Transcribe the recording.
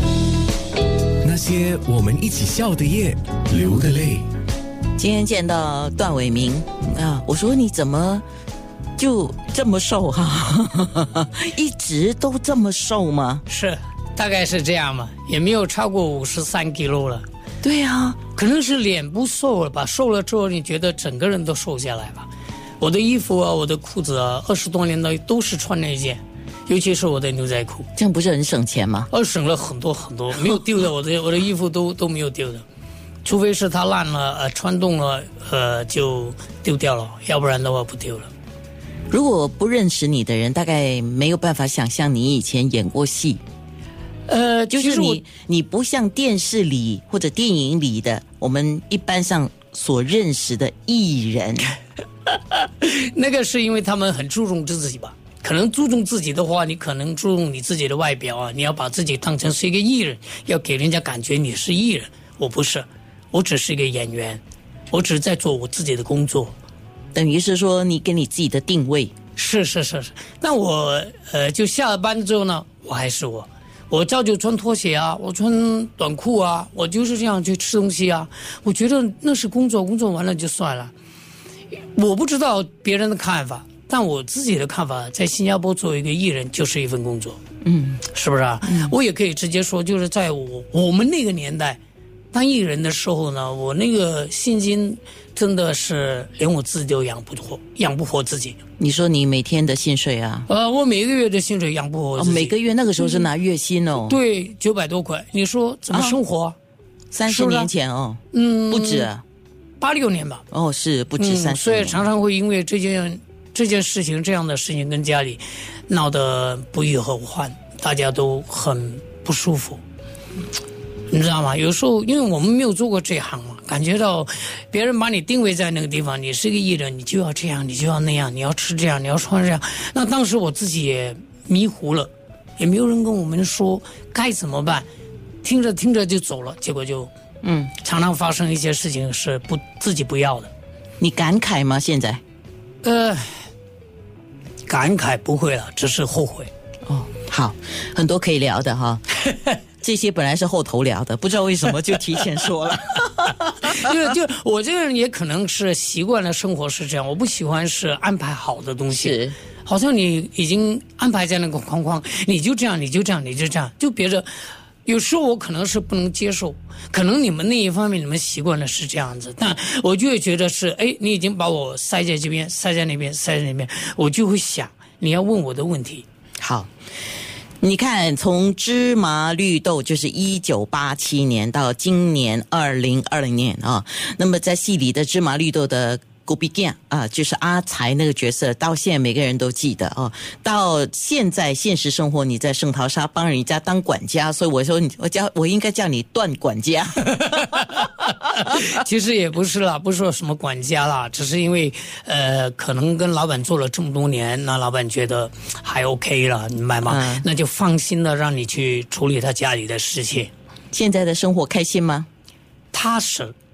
那些我们一起笑的夜，流的泪。今天见到段伟明啊，我说你怎么就这么瘦哈、 一直都这么瘦吗？是，大概是这样嘛，也没有超过五十三 k 了，对啊，可能是脸部瘦了吧，瘦了之后你觉得整个人都瘦下来吧。我的衣服啊，我的裤子啊，二十多年来都是穿那件，尤其是我的牛仔裤，这样不是很省钱吗？呃，省了很多很多，没有丢的，我的 我的衣服都都没有丢的，除非是它烂了，呃，穿洞了，呃，就丢掉了，要不然的话不丢了。如果不认识你的人，大概没有办法想象你以前演过戏，呃，就其是实我你你不像电视里或者电影里的我们一般上所认识的艺 人。那个是因为他们很注重自己吧。可能注重自己的话，你可能注重你自己的外表啊，你要把自己当成是一个艺人，要给人家感觉你是艺人。我不是，我只是一个演员，我只是在做我自己的工作。等于是说，你给你自己的定位，是是是是，那我呃，就下了班之后呢，我还是我，我照旧穿拖鞋啊，我穿短裤啊，我就是这样去吃东西啊。我觉得那是工作，工作完了就算了。我不知道别人的看法，但我自己的看法，在新加坡作为一个艺人，就是一份工作。嗯，是不是啊？我也可以直接说，就是在我我们那个年代。当艺人的时候呢，我那个薪金真的是连我自己都养不活，养不活自己。你说你每天的薪水啊，呃，我每个月的薪水养不活我哦，自己每个月那个时候是拿月薪哦，对九百多块，你说怎么生活啊？三十是不是啊年前哦，嗯，不止啊八六年吧，哦，是不止三嗯，十所以年。常常会因为这件这件事情这样的事情跟家里闹得不亦乐乎，大家都很不舒服。你知道吗？有时候因为我们没有做过这行嘛，感觉到别人把你定位在那个地方，你是个艺人，你就要这样，你就要那样，你要吃这样，你要穿这样。那当时我自己也迷糊了，也没有人跟我们说该怎么办，听着听着就走了，结果就嗯，常常发生一些事情是不自己不要的。你感慨吗？现在呃，感慨不会了，只是后悔。 哦，好，很多可以聊的哈。这些本来是后头聊的，不知道为什么就提前说 了。就就我这个人也可能是习惯了生活是这样，我不喜欢是安排好的东西。是好像你已经安排在那个框框，你就这样，你就这样，你就这样，就别着。有时候我可能是不能接受，可能你们那一方面你们习惯了是这样子，但我就会觉得是，哎，你已经把我塞在这边，塞在那边，塞在那边，我就会想你要问我的问题，好，你看，从芝麻绿豆就是一九八七年到今年二零二零年啊，那么在戏里的芝麻绿豆的。古比健啊，就是阿才那个角色，到现在每个人都记得哦。到现在现实生活，你在圣淘沙帮人家当管家，所以我说你，我叫我应该叫你段管家。 其实也不是啦，不是说什么管家啦，只是因为呃，可能跟老板做了这么多年，那老板觉得还 OK 了，明白吗？嗯那就放心的让你去处理他家里的事情，现在的生活开心吗？踏实